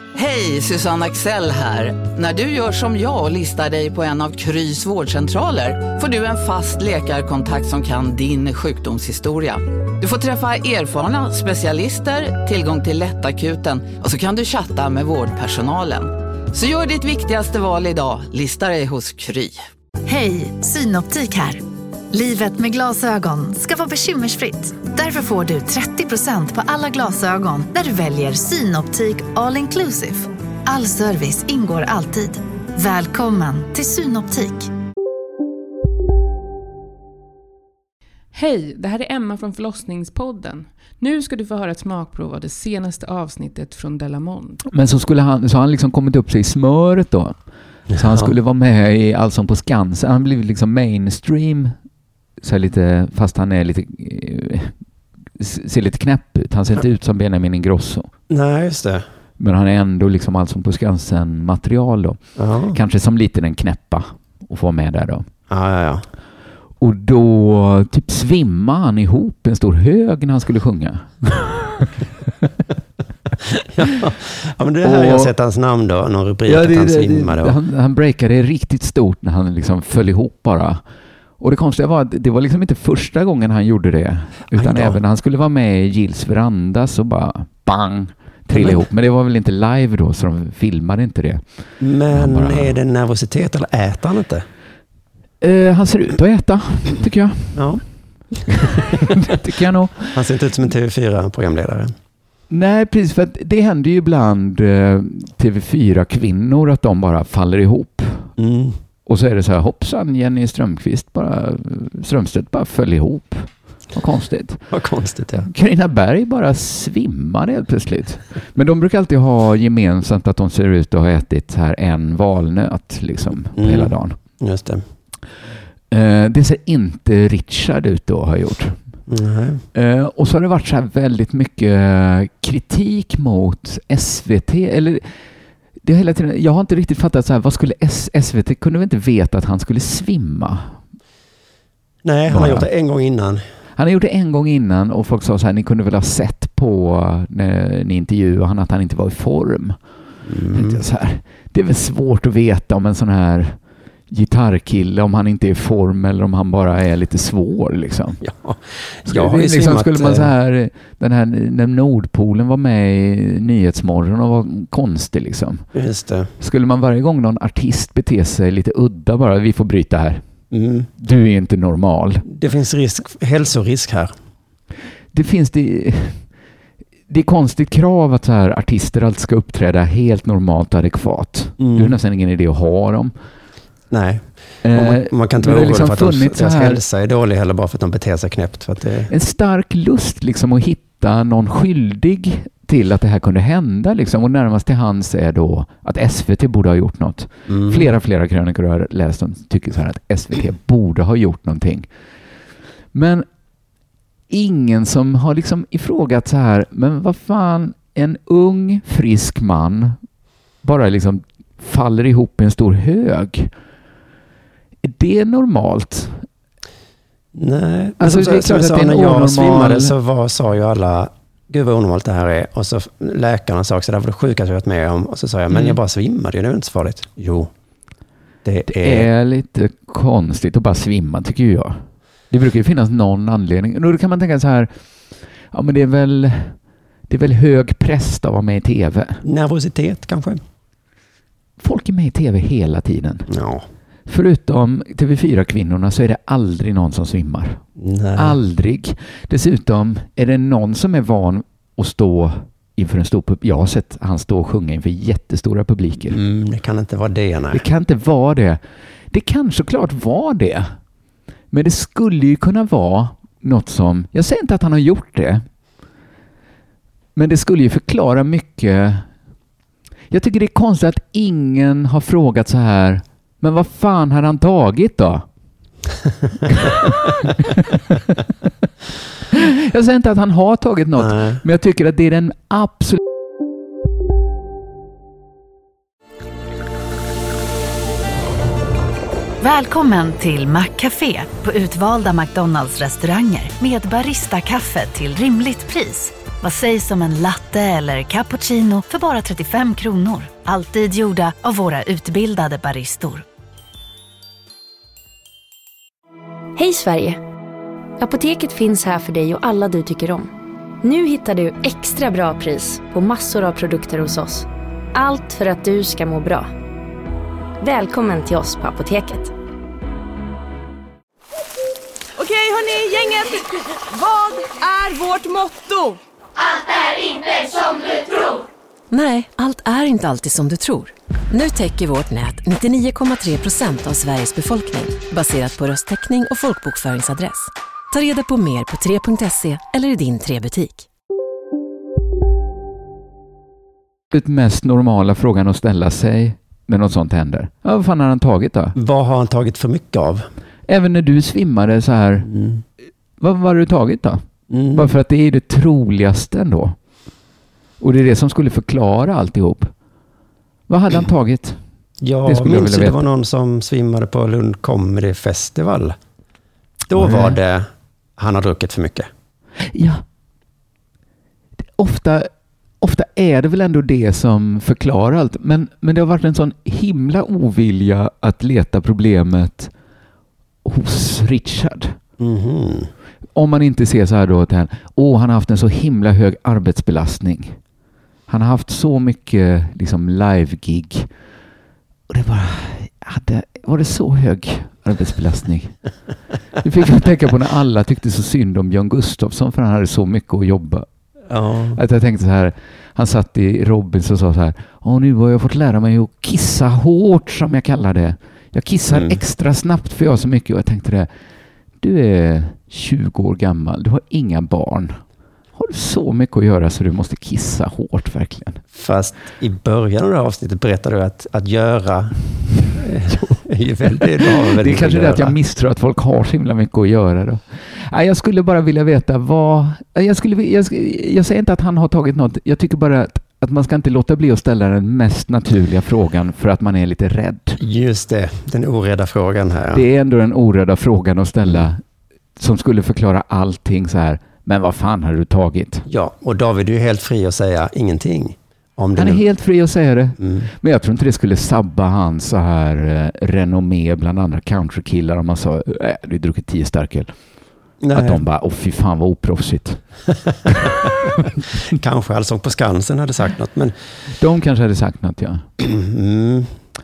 Hej, Susanne Axel här. När du gör som jag och listar dig på en av Krys vårdcentraler får du en fast läkarkontakt som kan din sjukdomshistoria. Du får träffa erfarna specialister, tillgång till lättakuten och så kan du chatta med vårdpersonalen. Så gör ditt viktigaste val idag, listar dig hos Kry. Hej, Synoptik här. Livet med glasögon ska vara bekymmersfritt. Därför får du 30% på alla glasögon när du väljer Synoptik All Inclusive. All service ingår alltid. Välkommen till Synoptik. Hej, det här är Emma från förlossningspodden. Nu ska du få höra ett smakprov av det senaste avsnittet från Delamond. Men så skulle han, så har han liksom kommit upp sig i smöret då. Så han skulle vara med i Allsång på Skansen. Han blev liksom mainstream. Så lite, fast han är lite, eh, ser lite knäpp ut. Han ser inte ut som Benjamin Ingrosso. Nej, just det. Men han är ändå liksom Allsång på Skansen material då. Ja, Kanske som lite den knäppa och få med där då. ja, ja. ja. Och då typ svimmade han ihop en stor hög när han skulle sjunga. ja men det här har jag Och- sett hans namn då, någon rubrik att han svimmade. och- han, han breakade riktigt stort när han liksom föll ihop bara. Och det konstiga var att det var liksom inte första gången han gjorde det. Utan även när han skulle vara med i Gills veranda så bara bang, trillade Men- ihop. Men det var väl inte live då så de filmade inte det. Men bara- är det nervositet eller äter han inte? Eh, han ser ut att äta, tycker jag. Ja, det tycker jag nog. han ser inte ut som en TV4-programledare. Nej, precis. För det händer ju ibland eh, TV4-kvinnor att de bara faller ihop. Mm. Och så är det så här, hoppsan, Jenny Strömqvist bara, Strömstedt bara föll ihop. Vad konstigt. Vad konstigt ja. Carina Berg bara svimmade helt plötsligt. Men de brukar alltid ha gemensamt att de ser ut att ha ätit här en valnöt liksom Mm. hela dagen. Just det. Eh, det ser inte Richard ut att ha gjort. Eh, och så har det varit så här väldigt mycket kritik mot SVT. Eller det har hela tiden, jag har inte riktigt fattat så här, vad skulle S- SVT, kunde vi inte veta att han skulle svimma? Nej, han har gjort det en gång innan. Han har gjort det en gång innan och folk sa så här, ni kunde väl ha sett på när ni intervjuade han att han inte var i form. Mm. Så här, det är väl svårt att veta om en sån här gitarrkille, om han inte är i form eller om han bara är lite svår liksom. Ja, Skulle, jag har ju liksom, svimmat, skulle man så eh, här, den här, när Nordpolen var med i Nyhetsmorgon och var konstig liksom. Skulle man varje gång någon artist beter sig lite udda bara, vi får bryta här. Mm. Du är inte normal. Det finns risk, hälsorisk här. Det finns det, det är konstigt krav att så här artister alltid ska uppträda helt normalt och adekvat. Mm. Det är nästan ingen idé att ha dem. Nej, Eh, man, man kan inte vara har orolig liksom för att de, deras hälsa är dålig heller bara för att de beter sig knäppt. För att det, en stark lust liksom att hitta någon skyldig till att det här kunde hända liksom. Och närmast till hands är då att SVT borde ha gjort något. mm. Flera, flera krönikor jag har läst som tycker så här att SVT borde ha gjort någonting. Men ingen som har liksom ifrågat så här, men vad fan, en ung frisk man bara liksom faller ihop i en stor hög. Är det normalt? Nej, Alltså, det är klart jag att det är när jag onormal- svimmade så var, sa ju alla, gud vad onormalt det här är. Och så läkarna sa också, det här var det sjukaste jag varit med om. Och så sa jag, men Mm. jag bara svimmade ju, det är inte så farligt. Jo, det, Det är... är lite konstigt att bara svimma tycker jag. Det brukar ju finnas någon anledning. Då kan man tänka så här, ja men det är väl, det är väl hög press att vara med i tv. Nervositet kanske? Folk är med i tv hela tiden. Ja. Förutom TV4-kvinnorna så är det aldrig någon som svimmar. Nej. Aldrig. Dessutom är det någon som är van att stå inför en stor publik. Jag har sett han stå och sjunga inför jättestora publiker. Mm, det kan inte vara det, nej. Det kan inte vara det. Det kan såklart vara det. Men det skulle ju kunna vara något som, jag säger inte att han har gjort det, men det skulle ju förklara mycket. Jag tycker det är konstigt att ingen har frågat så här, men vad fan hade han tagit då? jag säger inte att han har tagit något, Nej. men jag tycker att det är den absolut... Välkommen till Maccafé på utvalda McDonalds restauranger med Baristakaffe till rimligt pris. Vad sägs om en latte eller cappuccino för bara 35 kronor? Alltid gjorda av våra utbildade baristor. Hej Sverige! Apoteket finns här för dig och alla du tycker om. Nu hittar du extra bra pris på massor av produkter hos oss. Allt för att du ska må bra. Välkommen till oss på Apoteket. Okej hörni, gänget! Vad är vårt motto? Nej, allt är inte alltid som du tror. Nu täcker vårt nät 99,3 procent av Sveriges befolkning baserat på röstteckning och folkbokföringsadress. Ta reda på mer på 3.se eller i din 3-butik. Det mest normala frågan att ställa sig när något sånt händer. Ja, vad fan har han tagit då? Vad har han tagit för mycket av? Även när du svimmade så här. Mm. Vad, vad har du tagit då? Mm. Bara för att det är det troligaste ändå. Och det är det som skulle förklara alltihop. Vad hade han tagit? Det Jag skulle jag minns ju det var någon som svimmade på Lund Comedy Festival. Då Var det? var det han har druckit för mycket. Ja. Det- Ofta, ofta är det väl ändå det som förklarar allt. Men, men det har varit en sån himla ovilja att leta problemet hos Richard. Mhm. Om man inte ser så här då att han, åh, han har haft en så himla hög arbetsbelastning. Han har haft så mycket liksom live-gig. Och det bara, hade, var det så hög arbetsbelastning? Det fick att tänka på när alla tyckte så synd om Björn Gustafsson för han hade så mycket att jobba. Ja. Att jag tänkte så här, han satt i Robins och sa så här, Åh, nu har jag fått lära mig att kissa hårt som jag kallar det. Jag kissar Mm. extra snabbt för jag har så mycket. Och jag tänkte det, du är 20 år gammal, du har inga barn. Har du så mycket att göra så du måste kissa hårt verkligen? Fast i början av det här avsnittet berättade du att, att göra eh, är ju väldigt, väldigt Det är kanske det att jag misstror att folk har så himla mycket att göra då. Nej, jag skulle bara vilja veta vad... Jag, skulle, jag, jag säger inte att han har tagit något. Jag tycker bara att, att man ska inte låta bli att ställa den mest naturliga frågan för att man är lite rädd. Just det, den orädda frågan här. Det är ändå den orädda frågan att ställa som skulle förklara allting så här. Men vad fan har du tagit? Ja, och David är ju helt fri att säga ingenting. Om det Han är nu- helt fri att säga det. Mm. Men jag tror inte det skulle sabba hans så här eh, renommé bland andra countrykillar om man sa äh, du druckit tio starköl. Att de bara, åh fy fan vad oproffsigt. Kanske Allsång på Skansen hade sagt något, men De kanske hade sagt något ja. mm,